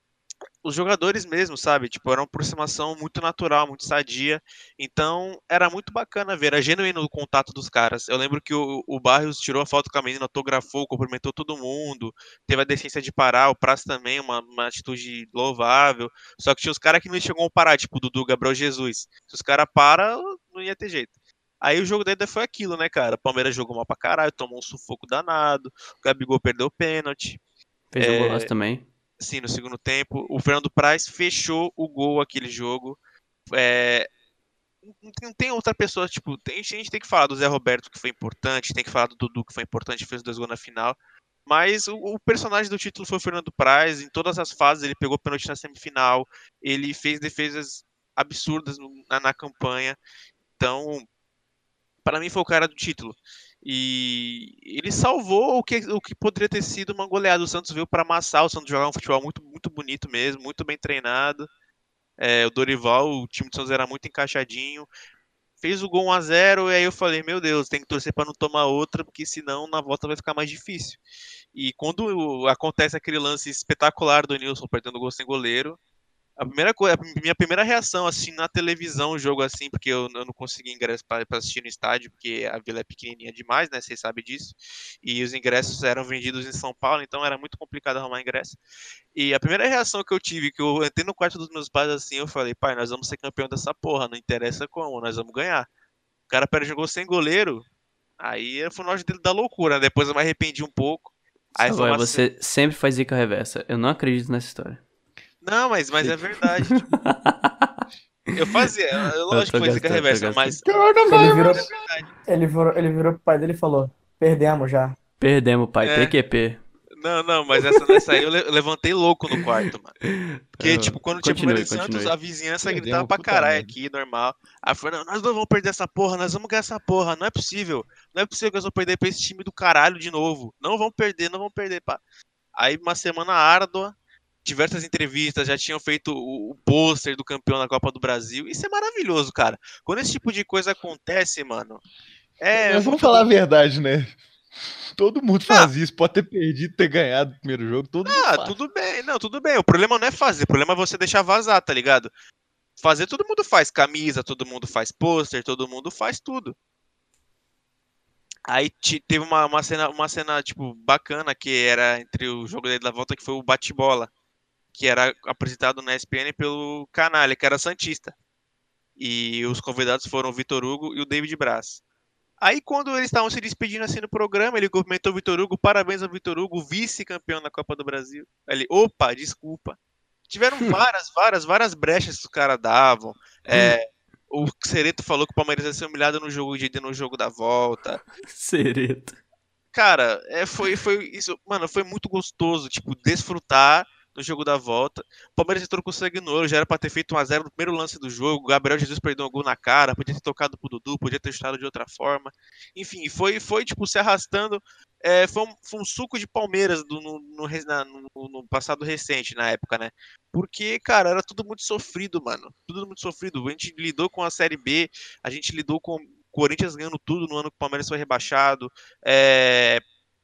os jogadores mesmo, sabe? Tipo, era uma aproximação muito natural, muito sadia. Então, era muito bacana ver, era genuíno o contato dos caras. Eu lembro que o, o Barrios tirou a foto com a menina, autografou, cumprimentou todo mundo, teve a decência de parar, o Praça também, uma, uma atitude louvável. Só que tinha os caras que não chegam a parar, tipo Dudu Gabriel Jesus. Se os caras param, não ia ter jeito. Aí o jogo da foi aquilo, né, cara? O Palmeiras jogou mal pra caralho, tomou um sufoco danado, o Gabigol perdeu o pênalti. Fez é... um golaço também sim, no segundo tempo. O Fernando Praz fechou o gol aquele jogo. É, não tem outra pessoa, tipo, tem, a gente tem que falar do Zé Roberto que foi importante, tem que falar do Dudu que foi importante, fez dois gols na final. Mas o, o, personagem do título foi o Fernando Praz, em todas as fases ele pegou pênalti na semifinal, ele fez defesas absurdas na, na campanha. Então, para mim foi o cara do título. E ele salvou o que, o que poderia ter sido uma goleada. O Santos veio para amassar, o Santos jogar um futebol muito, muito bonito mesmo, muito bem treinado. É, o Dorival, o time do Santos era muito encaixadinho. Fez o gol 1x0 e aí eu falei, meu Deus, tem que torcer para não tomar outra, porque senão na volta vai ficar mais difícil. E quando acontece aquele lance espetacular do Nilson perdendo o gol sem goleiro, a primeira coisa, a minha primeira reação, assim, na televisão, o jogo assim, porque eu, eu não consegui ingresso para assistir no estádio, porque a vila é pequenininha demais, né? Vocês sabem disso. E os ingressos eram vendidos em São Paulo, então era muito complicado arrumar ingresso. E a primeira reação que eu tive, que eu entrei no quarto dos meus pais assim, eu falei, pai, nós vamos ser campeão dessa porra, não interessa como, nós vamos ganhar. O cara pera jogou sem goleiro, aí foi o nós dele da loucura. Depois eu me arrependi um pouco. Aí Agora, você sempre faz zica reversa. Eu não acredito nessa história. Não, mas, mas é verdade. Tipo, eu fazia, eu, lógico que foi zica reversa, mas. Ele virou, ele, virou, ele virou pro pai dele e falou: Perdemos já. Perdemos, pai. É. PQP. Não, não, mas essa, nessa aí eu levantei louco no quarto, mano. Porque, tipo, quando tinha Palmeiras Santos, a vizinhança Perdemos gritava pra caralho aqui, normal. Aí falou, não, nós não vamos perder essa porra, nós vamos ganhar essa porra, não é possível. Não é possível que nós vamos perder pra esse time do caralho de novo. Não vamos perder, não vamos perder, pá. Aí uma semana árdua, diversas entrevistas, já tinham feito o, o pôster do campeão da Copa do Brasil. Isso é maravilhoso, cara. Quando esse tipo de coisa acontece, mano. É, Mas vamos falar a verdade, né? Todo mundo faz ah, isso, pode ter perdido, ter ganhado o primeiro jogo, todo Ah, tudo bem, não, tudo bem. O problema não é fazer, o problema é você deixar vazar, tá ligado? Fazer todo mundo faz, camisa, todo mundo faz pôster, todo mundo faz tudo. Aí teve uma, uma, cena, uma cena, tipo, bacana que era entre o jogo da volta, que foi o bate-bola que era apresentado na ESPN pelo Canalha, que era Santista. E os convidados foram o Vitor Hugo e o David Braz. Aí, quando eles estavam se despedindo assim no programa, ele cumprimentou o Vitor Hugo, parabéns ao Vitor Hugo, vice-campeão da Copa do Brasil. Ele, opa, desculpa. Tiveram várias, várias, várias brechas que os caras davam. É, o Sereto falou que o Palmeiras ia ser humilhado no jogo de no jogo da volta. Sereto. Cara, é, foi, foi isso, mano, foi muito gostoso, tipo, desfrutar no jogo da volta. O Palmeiras entrou com no olho, já era pra ter feito 1x0 no primeiro lance do jogo. O Gabriel Jesus perdeu um gol na cara, podia ter tocado pro Dudu, podia ter estado de outra forma. Enfim, foi, foi tipo, se arrastando. É, foi, um, foi um suco de Palmeiras do, no, no, no, no, passado recente, na época, né? Porque, cara, era tudo muito sofrido, mano. Tudo muito sofrido. A gente lidou com a Série B, a gente lidou com o Corinthians ganhando tudo no ano que o Palmeiras foi rebaixado. É,